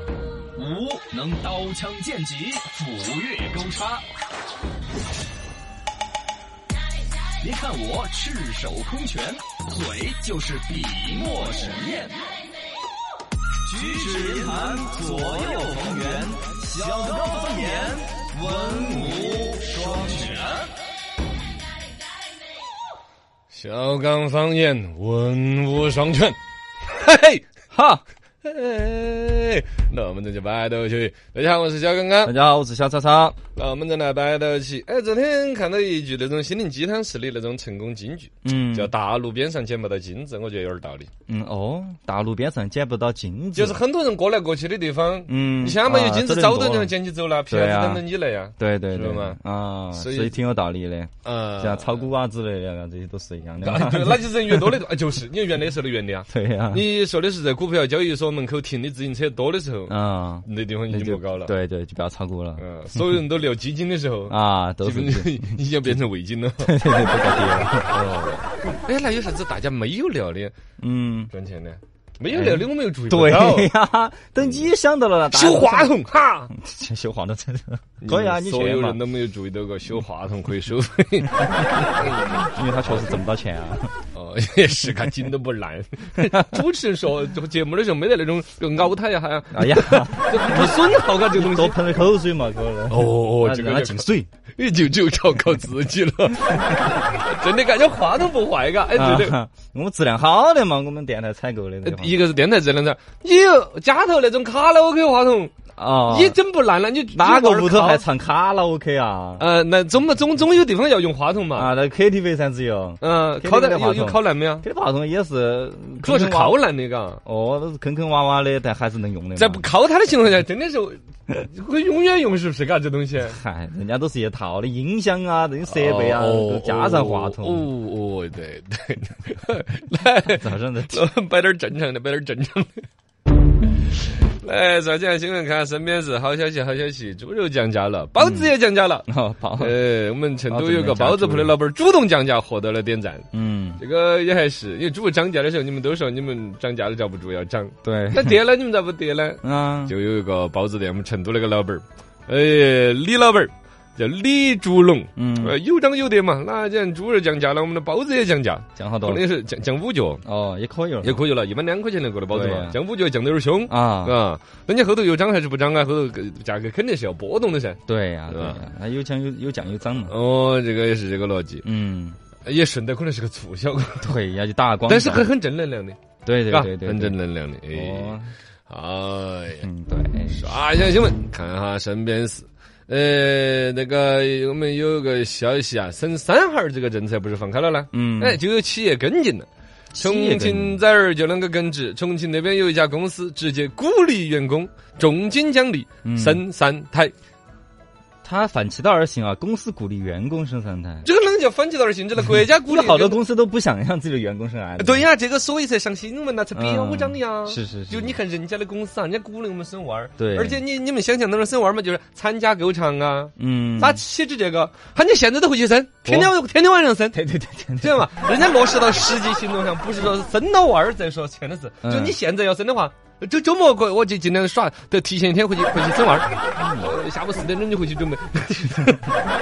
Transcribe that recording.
武能刀枪剑戟、斧钺钩叉。您看我赤手空拳，嘴就是笔墨纸砚，举止言谈左右逢源，小高分明，文武双全。小刚方言，文武双全，嘿嘿哈，嘿嘿。那我们这就摆到起。大家好，我是小刚刚 大。家好，我是小超超。那我们再来摆到起。哎，昨天看到一句那种心灵鸡汤式的那种成功金句，嗯叫“大路边上捡不到金子”，我觉得有点道理。嗯哦，大路边上捡不到金子，就是很多人过来过去的地方，嗯，你想嘛，啊有金子这早种都多能捡起走了，皮对啥子啊等着你来呀？对对知道对吗啊，所所以以挺有道理的，嗯，像炒股啊之类的，这些都是一样 的啊嘛。对，那就人越多的，啊就是你原来时候的原理啊。 对呀，你说的是在股票交易所门口停的自行车多的时候，啊，那地方那已经就不高了。，对对，就不要炒股了嗯，所有人都聊基金的时候，啊，都基是本对上已经变成围巾了。 对对，都在跌了。 哎，那有啥子大家没有聊的 嗯，赚钱呢？没有聊的我们又注意不哎对 到。呀，等你想到了，大家修都话筒哈，想， 修话筒真的可以啊，你所学有嘛人，都没有注意到过修话筒可以收费。 因为他确实挣不到钱啊。 哦，也是，看筋都不烂。 主持人说这个节目的时候没得那种就凹他一下呀， 哎呀，就不损耗啊噶这个东多西。喷点口水嘛，可能。哦让他进水。也就 只有照靠自己了。 真的感觉话筒不坏嘎，哎，对的。哎啊， 我们质量好的嘛，我们电台采购的那个嘛一个是电台质量差，你有家头那种卡拉 OK 话筒啊，也整不烂了，你哪个屋你头还？玩儿唱卡拉 OK 啊？靠呃，那总总总有地方要用话筒嘛。啊，那 KTV 噻只有嗯，天天烤的在话有筒有烤烂没有？啊，KTV 话筒也是，主要是坑坑洼烤烂的嘎。哦，都是坑坑洼洼的，但还是能用的嘛。在不靠它的情况 下，真的是会永远用，是不是？嘎，这东西。嗨，人家都是一套的音箱啊，这些设备啊，都加上话筒，哦哦，对对， 来，早上的 摆点正常的，摆点正常的。 哎来，抓紧新闻看下身边是好消息，好消息，猪肉降价了，包子也降价了。 哦，包，呃，我们成都有个嗯包子铺的老板主动降价，获得了点赞。嗯，这个也还是，因为猪肉涨价的时候，你们都说你们涨价都遭不住要涨，对，那跌了你们咋不跌呢？ 啊，就有一个包子店，我们成都那个老板儿，哎，李老板儿叫李竹龙，嗯，呃，有涨有跌嘛。那既然猪肉降价了，我们的包子也降价，讲好多可了，能是降降五角，哦，也可以了，也可以了，一般两块钱能够的包子对嘛啊，降五角降得有点凶。啊，啊，人家后头又涨还是不涨啊？后头个价格肯定是要波动的噻。对呀，对对吧呀，啊那有奖有有奖有奖嘛，哦，这个也是这个逻辑，嗯，也顺带可能是个促销，对呀，就打光，但是很很正能量的，对对嘎对对，很对正能量的。哎，哦，哎呀，嗯，对，刷一下新闻，看下身边事。呃，那个我们有个消息啊，省三孩儿这个政策不是放开了呢？嗯，哎，就有企业跟进了。重庆崽儿就啷个耿直？重庆那边有一家公司直接鼓励员工重金奖励嗯生三胎，他反其道而行啊，公司鼓励员工生三胎，这个啷个叫反其道而行？这个国家鼓因励为嗯好多员工哎公司都不想让自己的员工生孩子。对呀，这个所以才上新闻呐，才表彰呀。啊是是是，就你看人家的公司啊，人家鼓励我们生娃儿，对而且你你们想象当中生娃儿嘛，就是参加够长啊，嗯，咋岂止这个？喊你现在都回去生，天天天天晚上生，对对对对知道吗？人家落实到实际行动上，不是说生了娃儿再说钱的事。嗯就你现在要生的话，就周末过我就尽量耍，得提前一天回去回去生娃儿，嗯呃下午四点钟就回去准 备。